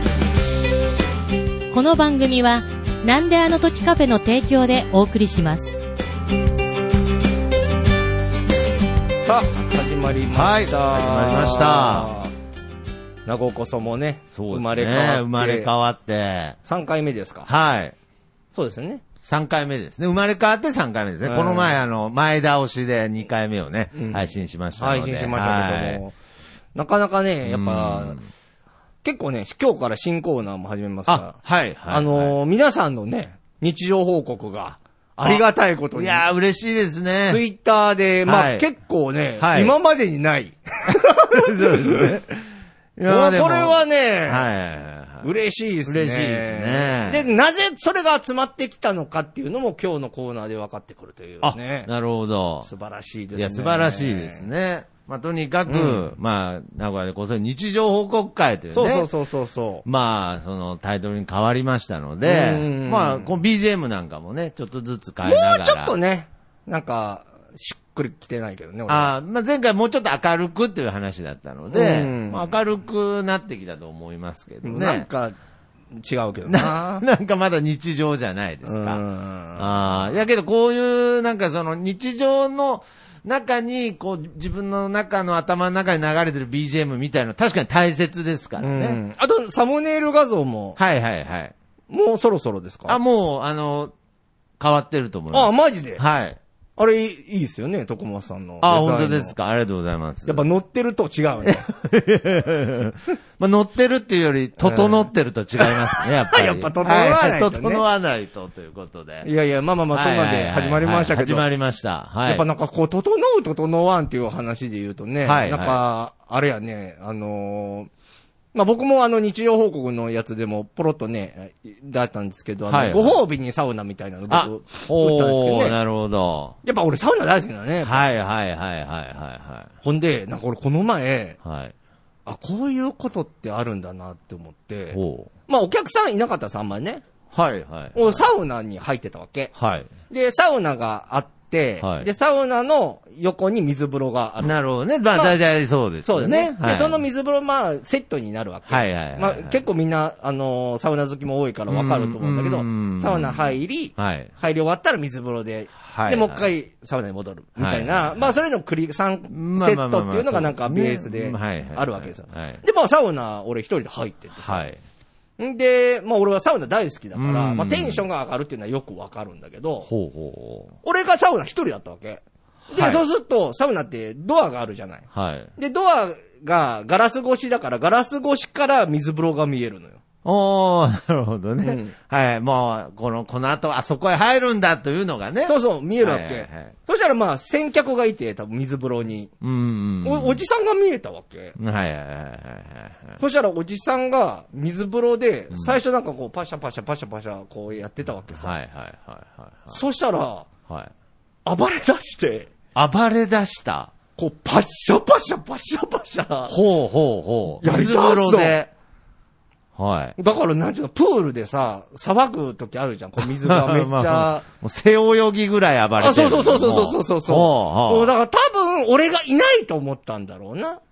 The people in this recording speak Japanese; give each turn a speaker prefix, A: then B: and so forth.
A: この番組は、なんであの時カフェの提供でお送りします。
B: さあ始まりました、
C: はい始ま
B: りました名古屋こそもね
C: そうですね。
B: 生まれ変わって
C: 生まれ変わって。
B: 3回目ですか
C: はい。
B: そうですよね
C: 3回目ですね。生まれ変わって3回目ですね。
B: はい
C: この前、あの、前倒しで2回目をね、
B: うん
C: 配信しましたので。
B: 配信しましたけども、なかなかねやっ
C: う
B: ぱ
C: ん
B: 結構ね今日から新コーナーも始めますから
C: はい。あ、はい、はい。
B: あのー皆さんのね、日常報告がありがたいこと
C: い
B: に、
C: やー、嬉しいですね。
B: ツイッターで、まあ、
C: はい
B: 結構ね、
C: はい
B: 今までにない。
C: いやーでも
B: これはね、
C: はいはいはいはい。
B: 嬉しいですね。
C: 嬉しいですね
B: で、なぜそれが集まってきたのかっていうのも今日のコーナーで分かってくるという
C: あ、
B: ね。
C: なるほど。
B: 素晴らしいですね。
C: いや、素晴らしいです。ね。まあ、とにかく、
B: うん
C: まあ、名古屋でこそ日常報告会というね。
B: そうそうそうそうそう。
C: まあ、そのタイトルに変わりましたの
B: うん
C: で、まあ、この BGM なんかもね、ちょっとずつ変えなが
B: も
C: ら。
B: うちょっとね、なんか、しっくりきてないけどね、俺は
C: あーまあ、前回もうちょっと明るくっていう話だったので、
B: うん
C: まあ、明るくなってきたと思いますけどね。
B: なんか、違うけど
C: な
B: な。
C: なんかまだ日常じゃないです
B: う
C: か。
B: ん
C: ああ、やけどこういう、なんかその日常の中に、こう自分の中の頭の中に流れてる BGM みたいなの確かに大切ですからね。
B: うんあと、サムネイル画像も、
C: はいはいはい。
B: もうそろそろですか
C: あ、もう、あの、変わってると思い
B: あ
C: ます。
B: マジで、
C: はい。
B: あれ、いいですよね、徳松さんの。
C: あ、
B: デザイン
C: 本
B: の
C: 当です。か。ありがとうございます。
B: やっぱ、乗ってると違うね。
C: まあ、乗ってるっていうより、整ってると違いますね、やっぱり。
B: やっぱ整わない とね
C: は整わないと、ということで。
B: いやいや、まあまあまあ、そんなん
C: はいはい
B: で
C: はい
B: 始まりましたけど。
C: 始まりました。はい。
B: やっぱなんかこう、整う、整わんっていう話で言うとね、
C: はいはい
B: なんか、あれやね、あのーまあ、僕もあの日常報告のやつでもポロっとね、だったんですけど、あの
C: はいはい
B: ご褒美にサウナみたいなの
C: あ
B: 僕、打っ、
C: お
B: たんですけど
C: ー、
B: ね。
C: なるほど。
B: やっぱ俺サウナ大好きだね。
C: はいはいはいはいは
B: ほんで、なんか俺この前、
C: いはい。はい。
B: あ、こういうことってあるんだなって思って、
C: ほう。
B: まあお客さんいなかったさんまりね、
C: はいはい。
B: 俺サウナに入ってたわけ。
C: はい。
B: で、サウナがあって、
C: はい
B: で、サウナの横に水風呂がある。
C: なるほどね。まあ、大体そうです
B: そう
C: よ
B: だね。
C: ね。はい
B: で、その水風呂、まあ、セットになるわけ。
C: はいはいはいはい
B: まあ、結構みんな、あのーサウナ好きも多いからわかると思うんだけど
C: うんうんうん、
B: サウナ入り、
C: はい。
B: 入り終わったら水風呂で、
C: はい
B: で、もう一回サウナに戻る、みたいな、
C: はいはい
B: まあ、それの繰り、3
C: まあ
B: セ
C: まあ
B: ッ
C: ま
B: ト
C: あ
B: っ
C: まあ
B: ていうのがなんか
C: そうですね
B: ベースで
C: うんはいはいはい
B: あるわけですよ
C: はい。
B: で、まあ、サウナ、俺一人で入っててさ
C: はい。
B: んで、まあ、俺はサウナ大好きだか
C: う
B: ら、
C: ん
B: まあ、テンションが上がるっていうのはよくわかるんだけど、
C: ほうほう
B: 俺がサウナ一人だったわけ。で、
C: はい
B: そうすると、サウナってドアがあるじゃない。
C: ほう。はい。
B: で、ドアがガラス越しだから、ガラス越しから水風呂が見えるのよ。
C: おー、なるほど
B: う
C: ね
B: ん。
C: はい。もう、この、この後、あそこへ入るんだというのがね。
B: そううそう、見えるわけ。
C: はいはいはい
B: そしたらまあ、先客がいて、多分水風呂に。
C: うんうん。
B: おおじさんが見えたわけ。
C: はいはいはいはいはいはい。
B: そしたらおじさんが水風呂で、最初なんかこう、パシャパシャパシャパシャ、こうやってたわけさ。
C: はいはいはいは
B: そしたら、
C: いはい。
B: 暴れ出して、
C: はい。暴れ出した。
B: こう、パシャパシャパシャパシャ。
C: ほうほうほう。
B: やりだす
C: 水
B: ぞ
C: 風呂で。はい。
B: だから、なんちゅうの、プールでさ、騒ぐ時あるじゃん。こう水がめっ
C: まあ
B: ち
C: まあ
B: ゃ。
C: もう背泳ぎぐらい暴れてる。
B: あ、そうそうそうそうそうそうそう。もう
C: おうお
B: だ
C: う
B: から多分、俺がいないと思ったんだろうな。